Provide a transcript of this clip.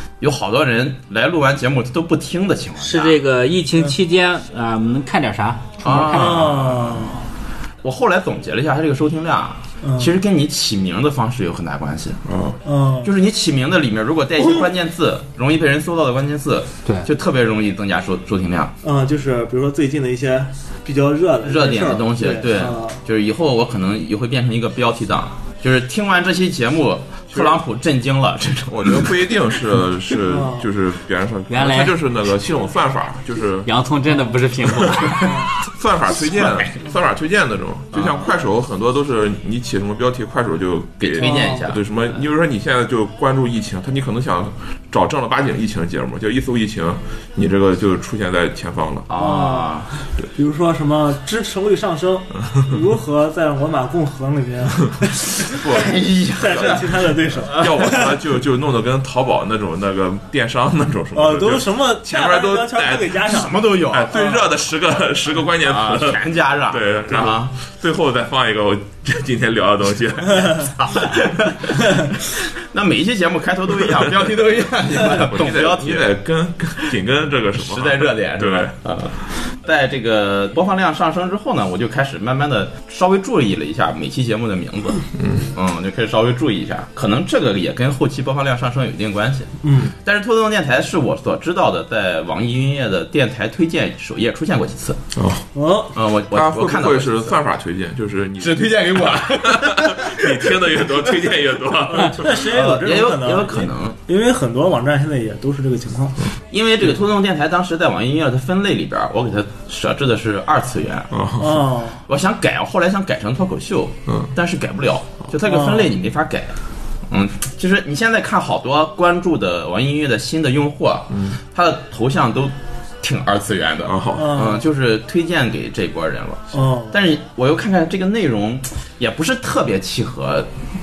有好多人来录完节目都不听的情况下。是这个疫情期间啊，我们看点啥？啊！啊，我后来总结了一下，它这个收听量啊，嗯其实跟你起名的方式有很大关系。嗯，嗯，就是你起名的里面如果带一些关键哦字，容易被人搜到的关键字，对就特别容易增加收收听量。嗯，就是比如说最近的一些比较热的热点的东西事，儿对嗯啊，就是以后我可能也会变成一个标题党，就是听完这期节目，特朗普震惊了这种。我觉得不一定是是就是别人说，原来它就是那个系统算法，就是洋葱真的不是苹 果，算法推荐，啊 算法推荐那种，就像快手很多都是你起什么标题，快手就给给推荐一下对什么，你比如说你现在就关注疫情，他你可能想找正儿八经疫情节目，就一搜疫情，你这个就出现在前方了。啊，比如说什么支持率上 升，如何在罗马共和里面哎呀，战胜其他的对手？ 要我他妈就就弄得跟淘宝那种那个电商那种什么哦，的，都啊就是什么前面都标签带都给加上什，么都有哎啊，最热的十个 十个关键词，全加上，对，然后 啊，最后再放一个我今天聊的东 西。那每一期节目开头都一样，标题都一样，你们我懂 你标得题你。得跟跟紧跟这个什么时代热点是对吧？啊，在这个播放量上升之后呢，我就开始慢慢的稍微注意了一下每期节目的名字，嗯就开始稍微注意一下，可能这个也跟后期播放量上升有一定关系。嗯，但是兔子洞电台是我所知道的，在网易音乐的电台推荐首页出现过几次，哦，哦，嗯，我我它我会看不到过会几次是算法推荐？就是你只推荐给我，你听的越多，推荐越多。确实也有 呃这呃也种有可也有能，可能，因为很多网站现在也都是这个情 况。因为这个兔子洞电台当时在网易音乐的分类里边，我给它设置的是二次元，哦，哦，我想改，我后来想改成脱口秀，嗯，哦但是改不了，就它这个分类你没法改。嗯，就是你现在看好多关注的网易音乐的新的用户，嗯，他的头像都挺二次元的，啊好，哦嗯，就是推荐给这波人了。哦，但是我又看看这个内容，也不是特别契合